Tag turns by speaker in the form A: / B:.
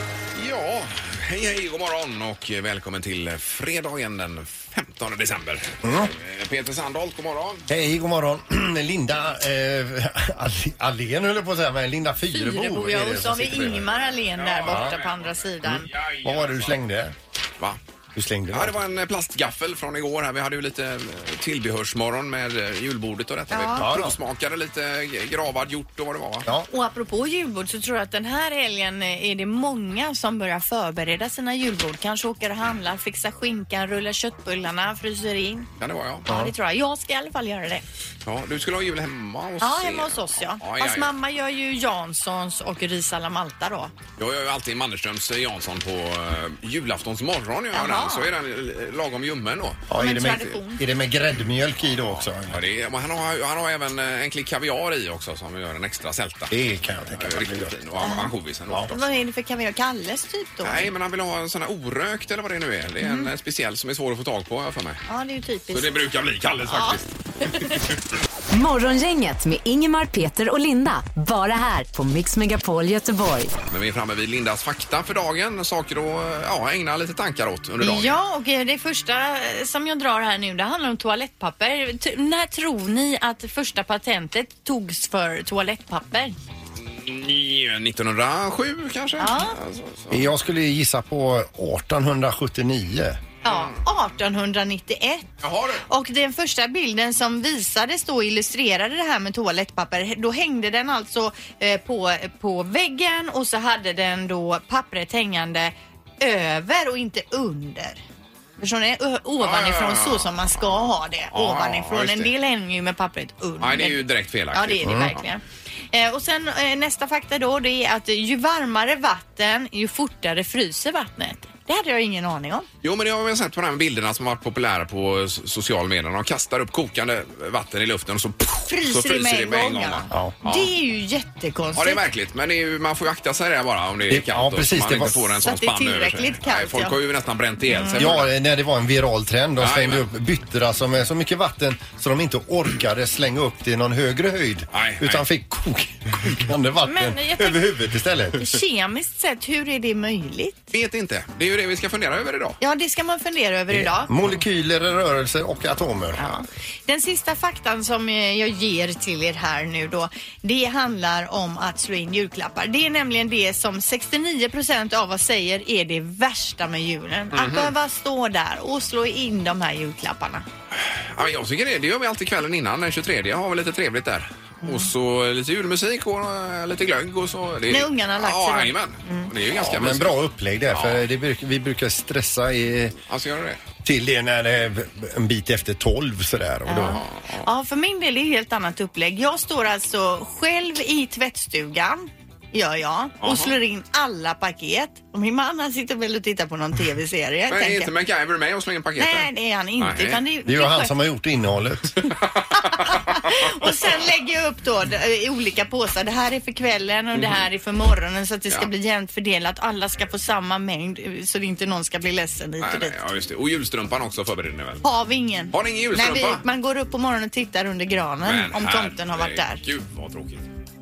A: hej, god morgon och välkommen till fredagen den 15 december. Eh, Peter Sandholt, god morgon.
B: Hej, god morgon. Linda eh, All- Allén höll jag på att säga, men Linda Fyrebo.
C: Fyrebo,
B: är
C: ja.
B: det
C: Och så har
B: som
C: vi
B: sitter bredvid.
C: Ingmar Ahlén där
A: Ja. Mm.
C: borta på andra sidan.
B: Vad var det du slängde?
A: Va?
B: Du slängde
A: Ja, det var en eh, plastgaffel från igår. här. Vi hade ju lite eh, tillbehörsmorgon med eh, julbordet och detta.
C: Ja.
A: Vi provsmakade lite gravad hjort och vad det var. va?
B: Ja.
C: Och apropå julbord så tror jag att den här helgen är det många som börjar förbereda sina julbord. Kanske åker och handlar, fixar skinkan, rullar köttbullarna, fryser in.
A: Ja, det var jag.
C: Ja, det tror jag. Jag ska i alla fall göra det.
A: Ja, du skulle ha jul hemma hos
C: Ja,
A: er.
C: hemma hos oss ja.
A: Ja, ja,
C: Fast
A: ja.
C: mamma gör ju Janssons och ris alla Malta då.
A: Jag gör ju alltid Mannerströms eh, Jansson på uh, julaftons morgon. Gör jag
C: Jaha.
A: den, så är den eh, lagom ljummen då.
B: Ja,
C: Som
B: är,
C: en
B: det med,
C: tradition.
B: är det med gräddmjölk i då också?
A: Ja, det är, men han, har, han har även eh, en klick kaviar i också som gör en extra sälta.
B: Det kan jag tänka
A: Eh,
B: mig.
A: Riktigt fin. Och ansjovisen då förstås.
C: Vad är det för kaviar? Kalles typ då?
A: Nej, men han vill ha en sån här orökt eller vad det nu är. Det är
C: Mm.
A: en eh, speciell som är svår att få tag på har jag för mig.
C: Ja, det är ju
A: Så
C: typiskt.
A: det brukar bli Kalles faktiskt.
D: Morgongänget med Ingemar, Peter och Linda. Bara här på Mix Megapol Göteborg.
A: Men vi är framme vid Lindas fakta för dagen. Saker att eh, ja, ägna lite tankar åt under dagen.
C: Ja, och eh, det första eh, som jag drar här nu, det handlar om toalettpapper. T- när tror ni att första patentet togs för toalettpapper?
A: Ni- 1907 kanske?
C: Ja.
A: Alltså, så.
B: Jag skulle gissa på 1879.
C: Ja, 1891.
A: Jaha du.
C: Och den första bilden som visades då illustrerade det här med toalettpapper. Då hängde den alltså eh, på, på väggen och så hade den då pappret hängande över och inte under. Förstår ni? Ö-
A: Ja,
C: Ovanifrån
A: ja, ja.
C: så som man ska ha det.
A: Ja, ja,
C: Ovanifrån.
A: Ah. just
C: En
A: det.
C: del hänger ju med pappret under.
A: Nej, det är ju direkt
C: Ja,
A: felaktigt.
C: det är det verkligen. Eh, och sen eh, nästa fakta då, det är att ju varmare vatten, ju fortare fryser vattnet. Det hade jag ingen aning om.
A: Jo, men det har vi sett på de här bilderna som har varit populära på s- sociala medier. De kastar upp kokande vatten i luften och så
C: Fryser
A: så
C: det med en gång,
A: va?
C: ja.
B: Ja.
C: Det är ju
A: Ja,
C: jättekonstigt.
A: det är märkligt. Men det är ju, man får ju akta sig där bara om det är
B: Det-
A: kallt
B: ja,
A: och
B: precis,
A: man
B: det
A: inte
B: var-
A: får
C: Så
A: en sån
C: att det är
A: spann över sig.
C: tillräckligt kallt,
A: Nej, folk
C: ja. Mm.
A: har ju nästan bränt ihjäl sig.
B: Ja, när det var en viral trend. De slängde upp
A: Jajamän.
B: byttra som är så mycket vatten så de inte orkade slänga upp det i någon högre höjd.
A: Nej,
B: utan
A: nej.
B: fick kok- kokande vatten
C: Men jag tänk-
B: över huvudet istället.
C: Kemiskt sett, hur är det möjligt?
A: Vet inte. Det är ju det vi ska fundera över idag.
C: Ja, det ska man fundera över idag.
B: Molekyler, rörelser och atomer.
C: Ja. Den sista faktan som eh, jag ger till er här nu då, det handlar om att slå in julklappar. Det är nämligen det som 69 procent av oss säger är det värsta med julen. Att behöva stå där och slå in de här julklapparna.
A: Ja, men jag tycker det. Det gör vi alltid kvällen innan, den 23. Har vi lite trevligt där. Och så lite julmusik och eh, lite glögg och så. Det är-
C: När ungarna har lagt sig
A: Ja,
C: då. Mm.
A: jajamän. Det är ju ganska
B: Ja, men
A: mysigt.
B: bra upplägg där, för
A: Ja.
B: det bruk, vi brukar stressa i,
A: Alltså, gör du det?
B: till det när det är en bit efter tolv sådär. Och då,
C: Ja, för min del är det helt annat upplägg. Jag står alltså själv i tvättstugan gör jag och
A: Jaha.
C: slår in alla paket. Och min man han sitter väl och tittar på någon tv-serie.
A: Men
C: tänker
A: är
C: jag.
A: inte MacGyver med och slänger paket?
C: Nej, det är han inte.
A: Nej.
C: Utan det,
B: det är ju
C: det
B: han
C: sköter-
B: som har gjort innehållet.
C: och sen lägger jag upp då eh, i olika påsar. Det här är för kvällen och det här är för morgonen så att det ska
A: Mhm. Ja.
C: bli jämnt fördelat. Alla ska få samma mängd eh, så det inte någon ska bli ledsen hit
A: Nej,
C: och dit.
A: nej, ja, just det. Och julstrumpan också förbereder ni väl?
C: Har vi ingen?
A: Har ni ingen
C: Nej,
A: julstrumpa?
C: vi, man går upp på morgonen och tittar under granen
A: Men
C: om tomten har varit där.
A: Gud vad tråkigt.